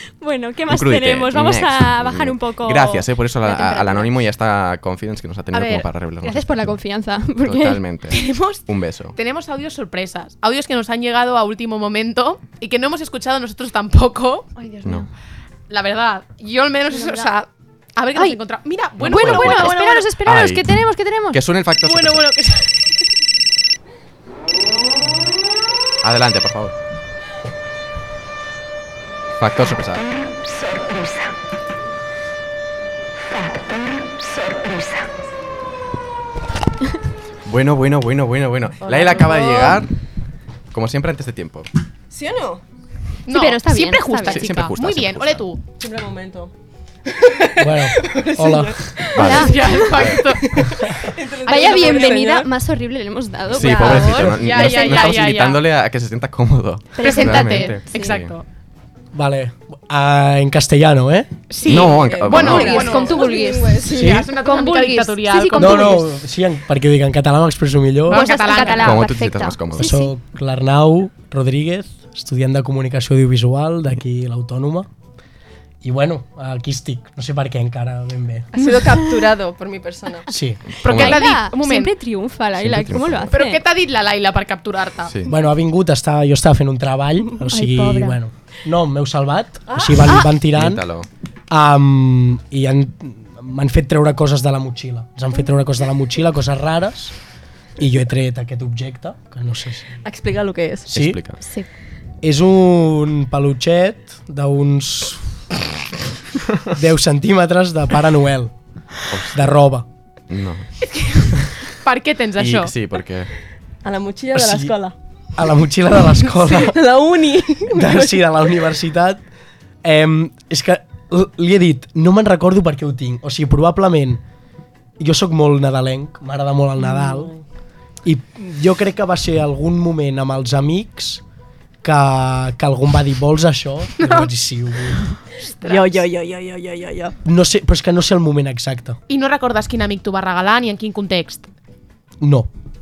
Bueno, ¿qué un más crudité. tenemos? Vamos a Next. bajar un poco. Gracias, eh, por eso a- la a- al temperatura. anónimo y a esta confidence que nos ha A tenido ver, como para revelarnos. gracias por la confianza. Porque Totalmente. Tenemos, Un beso. tenemos audios sorpresas. Audios que nos han llegado a último momento y que no hemos escuchado nosotros tampoco. Ay, Dios No. mío. La verdad, yo al menos, La eso, o verdad. sea, a ver qué nos Ay. encontramos. Mira, Bueno, bueno, bueno, bueno, bueno, esperaros, esperaros. Ay. ¿Qué tenemos? ¿Qué tenemos? Que suene el factor. bueno, bueno, que Adelante, por favor. Factor sorpresa. Bueno, bueno, bueno, bueno, bueno. Laila acaba de llegar, como siempre, antes de tiempo. ¿Sí o no? No, pero está bien, siempre está justa, bien. Sí, chica. siempre justa, Muy siempre bien, justa. ole tú. Siempre momento. Bueno, hola. Vale. Hola. Ya, exacto. Vaya Entonces, bienvenida señor. más horrible le hemos dado. Sí, por pobrecito. favor. No, Ya, no- ya, no ya, estamos ya, ya. invitándole a que se sienta cómodo. Preséntate. Realmente. Exacto. Vale, ah, en castellano, ¿eh? Sí. No, Eh, en- Bueno, vulguis, bueno, con tu somos vulguis. bilingües. Sí, Sí? has una cosa Con mica vulguis. dictatorial. Sí, sí, con con No, vulguis. no, sí, en, perquè ho dic en català m'expresso millor. Bueno, Pues en catalán. catalán, Como tú te perfecte. sientas más cómoda. Sí, sí. Soc l'Arnau Rodríguez, estudiant de Comunicació Audiovisual d'aquí l'Autònoma. I bueno, aquí estic, no sé per què encara ben bé. Ha sido capturado por mi persona. Sí. Però què Bueno. t'ha Laila, dit? Un moment. siempre triunfa, Laila. Siempre ¿Cómo lo triunfa. hace? Però què t'ha dit la Laila per capturar-te? Sí. Bueno, ha vingut, està, jo estava fent un treball, o sigui, pobra. bueno, no, m'heu salvat, o sigui, van, van tirant Mítalo. um, i han, m'han fet treure coses de la motxilla. Ens han fet treure coses de la motxilla, coses rares, i jo he tret aquest objecte, que no sé si... Explica lo que es. Sí, Explica. Sí. és un pelutxet d'uns 10 centímetres de Pare Noel, de roba. No. Per què tens Y- això? sí, porque. A la mochila O de la sigui, escuela. A la motxilla de l'escola. A la uni. de, sí, de la universitat. Em, és que l- li he dit, no me'n recordo per què ho tinc. O sigui, probablement, jo sóc molt nadalenc, m'agrada molt el Nadal, i jo crec que va ser algun moment amb els amics que, que algú em va dir, vols això? I jo vaig dir, sí, ho vull. Yo, yo, yo, yo, yo, yo, yo, yo. No sé, però és que no sé el moment exacte. I no recordes quin amic t'ho va regalar ni en quin context. No.